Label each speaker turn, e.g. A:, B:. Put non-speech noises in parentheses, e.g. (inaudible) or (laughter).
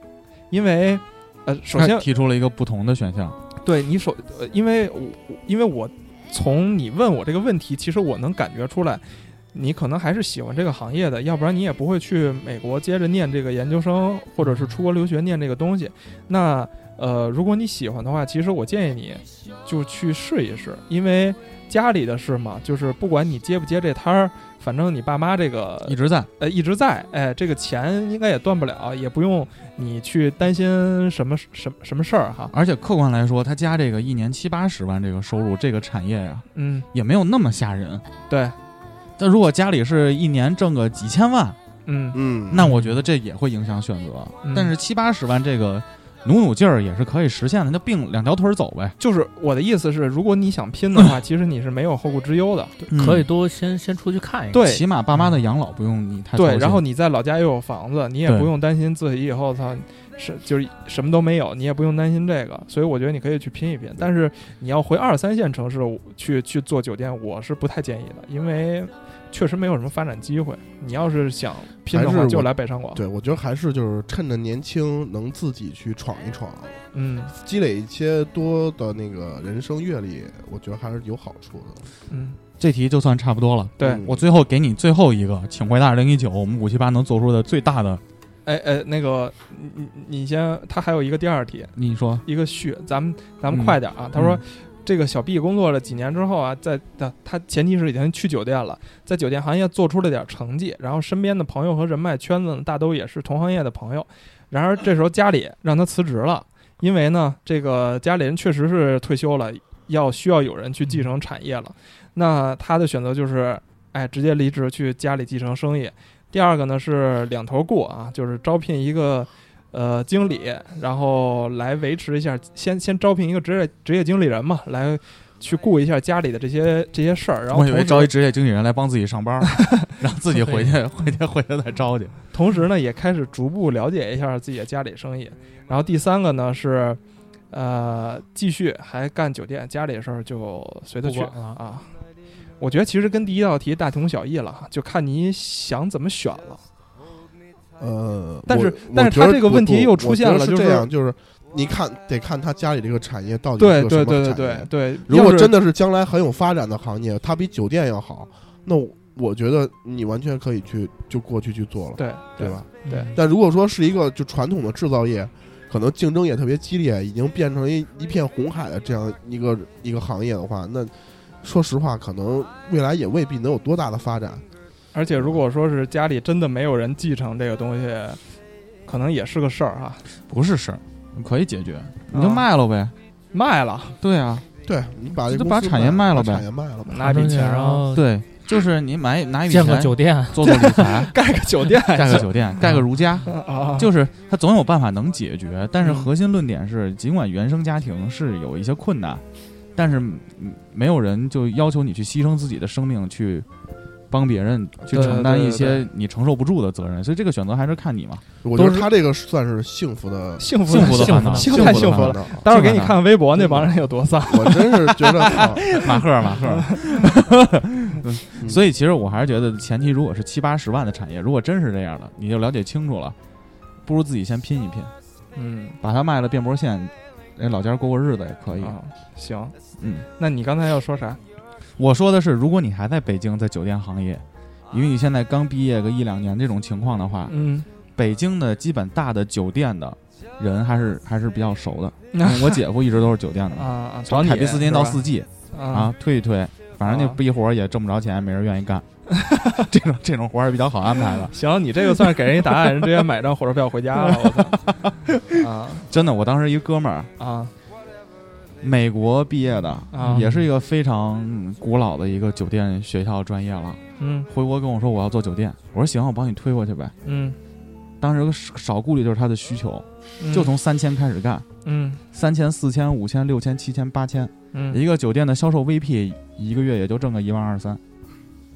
A: 因为，呃，首
B: 他
A: 先
B: 提出了一个不同的选项，
A: 对你首，呃因为我因为我从你问我这个问题，其实我能感觉出来，你可能还是喜欢这个行业的，要不然你也不会去美国接着念这个研究生，或者是出国留学念这个东西。那呃，如果你喜欢的话，其实我建议你就去试一试，因为家里的事嘛，就是不管你接不接这摊儿，反正你爸妈这个
B: 一直在
A: 呃一直在，哎，这个钱应该也断不了，也不用你去担心什么什么什么事儿哈。
B: 而且客观来说，他家这个一年七八十万这个收入，这个产业呀、
A: 嗯，
B: 也没有那么吓人。
A: 对，
B: 但如果家里是一年挣个几千万，
A: 嗯。
C: 嗯，
B: 那我觉得这也会影响选择。
A: 嗯
B: 但是七八十万这个努努劲儿也是可以实现的，那并两条腿儿走呗。
A: 就是我的意思是，如果你想拼的话，其实你是没有后顾之忧的。
B: 嗯
D: 可以多先先出去看一看。
A: 对
B: 起码爸妈的养老不用你太操
A: 对，
B: 心
A: 然后你在老家又有房子，你也
B: 对
A: 不用担心自己以后操是就是什么都没有，你也不用担心这个。所以我觉得你可以去拼一拼。但是你要回二三线城市去去做酒店，我是不太建议的，因为确实没有什么发展机会。你要是想拼的
C: 还是
A: 话，
C: 我
A: 就来北上广。
C: 对我觉得还是就是趁着年轻能自己去闯一闯，
A: 嗯
C: 积累一些多的那个人生阅历，我觉得还是有好处的。
A: 嗯，
B: 这题就算差不多了。
A: 对
C: 嗯
B: 我最后给你最后一个，请回答二零一九，我们五七八能做出的最大的，
A: 哎哎，那个你你你先，他还有一个第二题，
B: 你说
A: 一个序，咱们咱们
B: 嗯
A: 快点啊。他说
B: 嗯，
A: 这个小 B 工作了几年之后啊，在他他前提是已经去酒店了，在酒店行业做出了点成绩，然后身边的朋友和人脉圈子呢，大都也是同行业的朋友。然而这时候家里让他辞职了，因为呢，这个家里人确实是退休了，要需要有人去
B: 嗯
A: 继承产业了。那他的选择就是，哎，直接离职去家里继承生意。第二个呢是两头过啊，就是招聘一个呃经理，然后来维持一下，先先招聘一个职业职业经理人嘛，来去顾一下家里的这些这些事儿，然后
B: 我以
A: 同
B: 为
A: 时
B: 招一职业经理人来帮自己上 (laughs) 班儿，让自己回去回去回去再招去。
A: 同时呢，也开始逐步了解一下自己的家里生意。然后第三个呢是，呃，继续还干酒店，家里的事儿就随他
D: 不
A: 去
D: 管了
A: 啊。我觉得其实跟第一道题大同小异了，就看你想怎么选了。
C: 呃，
A: 但是
C: 我
A: 但是
C: 我
A: 他
C: 觉得
A: 这个问题
C: 我我
A: 又出现了
C: 我觉得
A: 就是
C: 是这样，就是你看得看他家里这个产业到底
A: 对
C: 是个什
A: 对
C: 么
A: 对对
C: 产
A: 对
C: 业
A: 对，
C: 如果
A: 要是
C: 真的是将来很有发展的行业，它比酒店要好，那我我觉得你完全可以去就过去去做了，
A: 对
C: 对吧？
D: 嗯
A: 对
C: 但如果说是一个就传统的制造业，可能竞争也特别激烈，已经变成一一片红海的这样一个一个行业的话，那说实话，可能未来也未必能有多大的发展。
A: 而且如果说是家里真的没有人继承这个东西，可能也是个事儿啊。
B: 不是事儿，可以解决，你就
A: 啊
B: 卖了呗。
A: 卖了，
B: 对啊，
C: 对你把这
B: 就
C: 个
B: 把
C: 公司
B: 产业卖了
C: 把
B: 呗
C: 产业卖了呗。
A: 拿一笔钱
D: 嗯然
A: 啊，，
D: 后
B: 对，就是你买拿一笔
D: 建个
B: 钱
D: 酒店，
B: 做做理 (laughs) 财
A: (laughs) 盖个酒店，
B: 盖个酒 (laughs) 店，盖个如家。
A: 啊，
B: 就是他总有办法能解决，但是
A: 嗯
B: 核心论点是，尽管原生家庭是有一些困难，但是嗯没有人就要求你去牺牲自己的生命去帮别人去
A: 对
B: 承担
A: 对
B: 一
A: 对
B: 些你承受不住的责任，所以这个选择还是看你嘛，
C: 我觉
A: 都
C: 得
A: 是
C: 他这个算是幸福的
A: 幸福
B: 幸福的
D: 幸
B: 烦
D: 福
B: 恼，
D: 的
B: (laughs) 幸
A: 太
B: 福
A: 幸
B: 的
A: 福
B: 烦
A: 了 (laughs)
B: 恼。
C: 烦恼。
A: 待会儿给你看看微博那帮人有多丧。
C: 我真是觉得，
B: (laughs)
C: 操
B: 马赫马赫， (laughs) 嗯
C: 嗯
B: 所以其实我还是觉得，前提如果是七八十万的产业，如果真是这样的，你就了解清楚了，不如自己先拼一拼，
A: 嗯，
B: 把它卖了变波线，哎，老家过过日子也可以。
A: 啊，行，
B: 嗯，
A: 那你刚才要说啥？
B: 我说的是，如果你还在北京，在酒店行业，因为你现在刚毕业个一两年这种情况的话，
A: 嗯，
B: 北京的基本大的酒店的人还是还是比较熟的。因
A: 那
B: 为我姐夫一直都是酒店的
A: 啊
B: 嘛，
A: 啊，找
B: 从
A: 你
B: 凯宾斯汀到
A: 是吧
B: 四季
A: 啊
B: 啊，推一推，反正那
A: 啊 (laughs)
B: 逼活儿也挣不着钱，没人愿意干。这种这种活儿比较好安排的。
A: 行，你这个算是给人一答案，人直接买张火车票回家了。 (laughs) 我操！啊
B: 真的，我当时一哥们儿，
A: 啊
B: 美国毕业的，
A: 啊
B: 也是一个非常古老的一个酒店学校专业了。
A: 嗯
B: 回国跟我说我要做酒店，我说行，我帮你推过去呗。
A: 嗯，
B: 当时有个少顾虑就是他的需求，
A: 嗯
B: 就从三千开始干，
A: 嗯
B: 三千、四千、五千、六千、七千、八千，
A: 嗯
B: 一个酒店的销售 VP 一个月也就挣个一万二三，